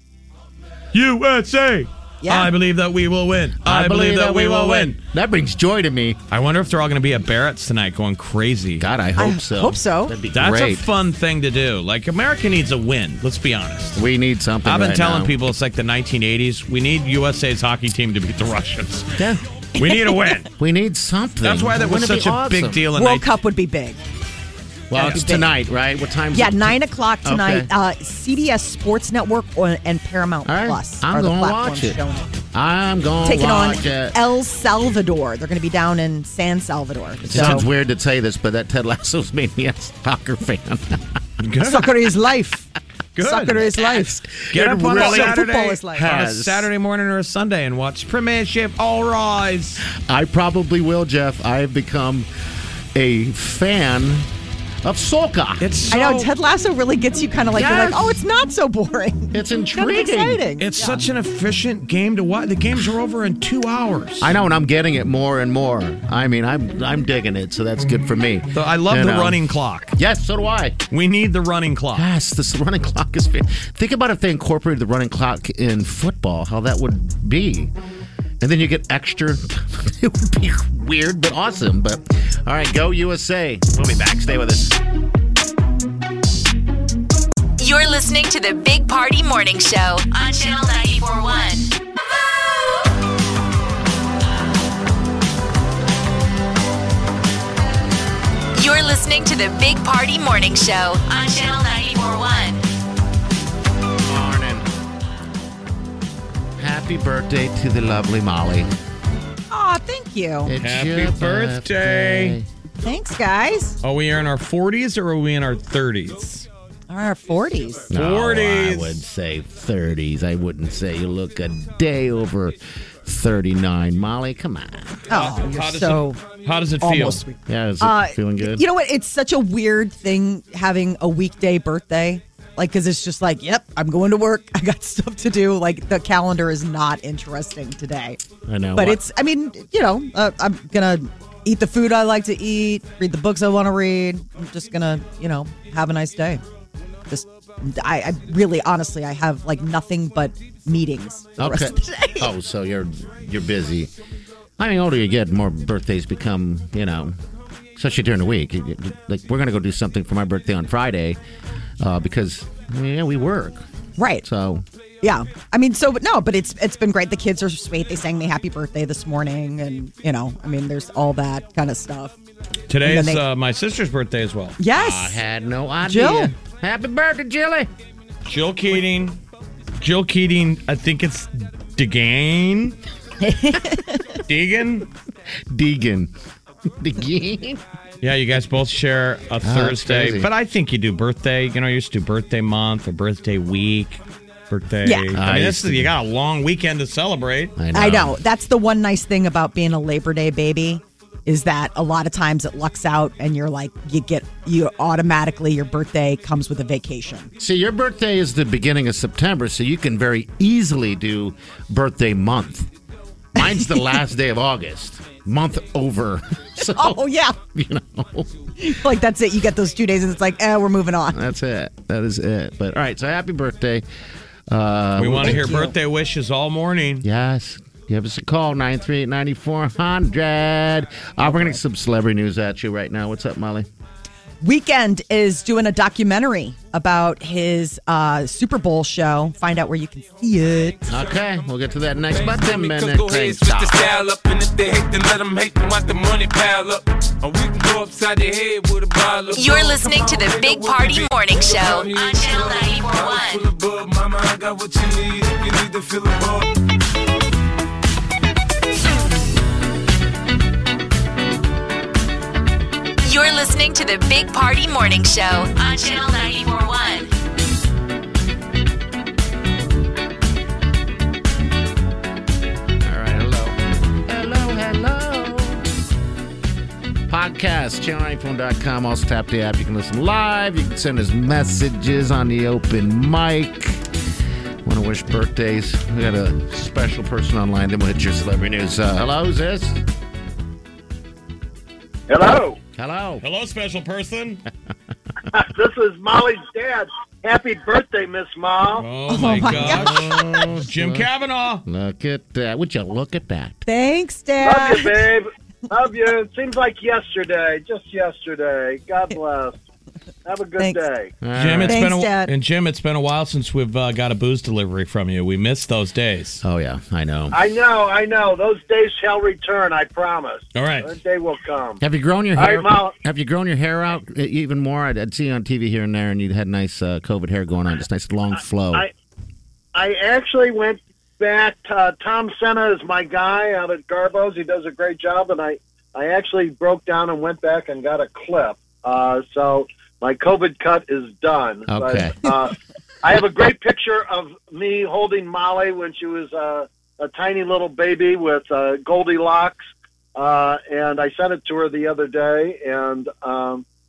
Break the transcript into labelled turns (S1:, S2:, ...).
S1: USA.
S2: Yeah.
S1: I believe that we will win. I, believe, that, we will win.
S3: That brings joy to me.
S1: I wonder if they're all going to be at Barrett's tonight, going crazy.
S3: God, I hope
S2: I
S3: so.
S2: hope so.
S3: That'd be
S1: That's
S3: great.
S1: a fun thing to do. Like America needs a win. Let's be honest.
S3: we need something.
S1: I've been
S3: right
S1: telling
S3: now.
S1: people it's like the 1980s. We need USA's hockey team to beat the Russians.
S3: Yeah,
S1: We need a win.
S3: we need something.
S1: That's why that was
S3: Wouldn't it
S1: such
S3: be
S1: a big
S3: awesome?
S1: deal in
S2: World
S1: 19-
S2: Cup would be big.
S3: Well,
S1: Yeah.
S3: it's tonight, right? What time?
S2: Yeah,
S3: it?
S2: nine o'clock tonight.
S3: Okay.
S2: Uh, CBS Sports Network or, and Paramount
S3: All right,
S2: Plus
S3: I'm
S2: are the
S3: gonna
S2: platforms
S3: watch it.
S2: showing it.
S3: I'm going
S2: Taking
S3: to
S2: on
S3: watch it.
S2: El Salvador. They're going to be down in San Salvador.
S3: It sounds weird to say this, but that Ted Lasso's made me a soccer fan.
S2: Soccer is life.
S1: Good.
S2: Sucker is life.
S1: Get up on
S2: really
S1: a Saturday,
S2: football is like-
S1: on a
S3: Has.
S1: Saturday morning or a Sunday and watch Premiership. All rise.
S3: I probably will, Jeff. I have become a fan of soca.
S1: It's so,
S2: I know Ted Lasso really gets you kind of like you're
S3: Yes.
S2: like, oh, it's not so boring.
S3: It's
S2: Kind of
S3: intriguing.
S2: exciting.
S1: It's such an efficient game to watch. The games are over in two hours.
S3: I know, and I'm getting it more and more. I mean, I'm I'm digging it, so that's good for me.
S1: So I love
S3: You
S1: the
S3: know.
S1: running clock.
S3: Yes, so do I.
S1: We need the running clock.
S3: Yes, this running clock is. fa- Think about if they incorporated the running clock in football, how that would be, and then you get extra. it would be weird, but awesome. But all right, go USA. We'll be back. Stay with us.
S4: You're listening to the Big Party Morning Show on Channel 941. You're listening to the Big Party Morning Show on Channel 941.
S3: Morning. Happy birthday to the lovely Molly.
S2: Aw, thank you.
S3: It's
S1: Happy
S3: your
S1: birthday.
S2: Thanks, guys.
S1: Are we in our 40s or are we in our 30s?
S2: Our forties.
S3: No,
S1: 40s.
S3: I would say 30s. I wouldn't say you look a day over 39. Molly, come on.
S2: Oh, you're
S1: How does
S2: so
S1: it, how does it feel?
S2: almost sweet.
S3: Yeah, is it
S2: Uh,
S3: feeling good?
S2: You know what? It's such a weird thing having a weekday birthday. Like, because it's just like, yep, I'm going to work. I got stuff to do. Like, the calendar is not interesting today.
S3: I know.
S2: But
S3: Why-
S2: it's, I mean, you know, uh, I'm going to eat the food I like to eat, read the books I want to read. I'm just going to, you know, have a nice day. Just, I, I really, honestly, I have like nothing but meetings. for the rest
S3: okay.
S2: of the day.
S3: oh, so you're you're busy. I mean, older you get, more birthdays become, you know, especially during the week. You- you- Like, we're going to go do something for my birthday on Friday uh, because, yeah, we work.
S2: Right.
S3: So,
S2: Yeah, I mean, so but no, but it's it's been great. The kids are sweet. They sang me happy birthday this morning, and you know, I mean, there's all that kind of stuff.
S1: Today
S2: And
S1: is
S2: then they-
S1: uh, my sister's birthday as well.
S2: Yes,
S3: I had no idea.
S2: Jill.
S3: Happy birthday, Jilly.
S1: Jill Keating. Jill Keating, I think it's Degain. Deegan?
S3: Deegan. Deegan?
S1: Yeah, you guys both share a Thursday.
S3: crazy.
S1: But I think you do birthday. You know, you used to do birthday month or birthday week. Birthday.
S2: Yeah.
S1: I mean,
S3: I
S1: this
S3: used
S1: is,
S3: to-
S1: you got a long weekend to celebrate.
S3: um,
S2: I know. That's the one nice thing about being a Labor Day baby is that a lot of times it lucks out, and you're like, you get you automatically your birthday comes with a vacation.
S3: See, your birthday is the beginning of September, so you can very easily do birthday month. Mine's the last day of August, month over. So,
S2: Oh yeah,
S3: you know,
S2: like that's it. You get those two days, and it's like, eh, we're moving on.
S3: that's it. That is it. But all right, so happy birthday. Uh,
S1: we want to hear
S2: you.
S1: birthday wishes all morning.
S3: Yes. Give us a call, 938 9400. Uh, we're going to get some celebrity news at you right now. What's up, Molly?
S2: Weekend is doing a documentary about his uh, Super Bowl show. Find out where you can see it.
S3: Okay, we'll get to that next. But 10
S5: Cause
S3: minutes.
S5: Go ahead, switch the style up, and if they hate, then let them hate. Them want the money pile up, and we can go upside their head with a bottle. of
S4: You're
S5: rum.
S4: listening to the Big Party Morning Show on Channel 941.
S5: Full of bub, mama, I got what you need. If you need to fill a bub.
S4: You're listening to the Big Party Morning Show on Channel 941.
S3: All right, hello. Hello, hello. Podcast, channel94.com. Also, tap the app. You can listen live. You can send us messages on the open mic. Want to wish birthdays? We got a special person online. Then we'll hit your celebrity news. Uh, hello, who's this?
S6: Hello,
S3: Hello.
S1: Hello, special person.
S6: this is Molly's dad. Happy birthday, Miss Ma.
S1: Oh, my,
S2: my
S1: gosh. Jim Kavanaugh.
S3: Look at that. Would you look at that?
S2: Thanks,
S6: Love
S2: Dad.
S6: you, babe. Love you. Seems like yesterday, just yesterday. God bless. Have a good
S2: Thanks.
S6: day.
S3: All
S1: Jim, it's
S2: Thanks,
S1: been a,
S2: Dad.
S1: and Jim, it's been a while since we've uh, got a booze delivery from you. We missed those days.
S3: Oh, yeah, I know.
S6: I know, I know. Those days shall return. I promise.
S1: All right.
S6: That day will come.
S3: Have you grown your
S6: All
S3: hair?
S6: right, Molly.
S3: have you grown your hair out e- even more? I'd, I'd see you on TV here and there, and you had nice uh, COVID hair going on, just nice long flow.
S6: I, I actually went back. Uh, Tom Senna is my guy out at Garbo's. He does a great job, and I I actually broke down and went back and got a clip. Uh, so my COVID cut is done.
S3: Okay.
S6: But, uh, I have a great picture of me holding Molly when she was uh, a tiny little baby with uh, Goldilocks, uh, and I sent it to her the other day. And um,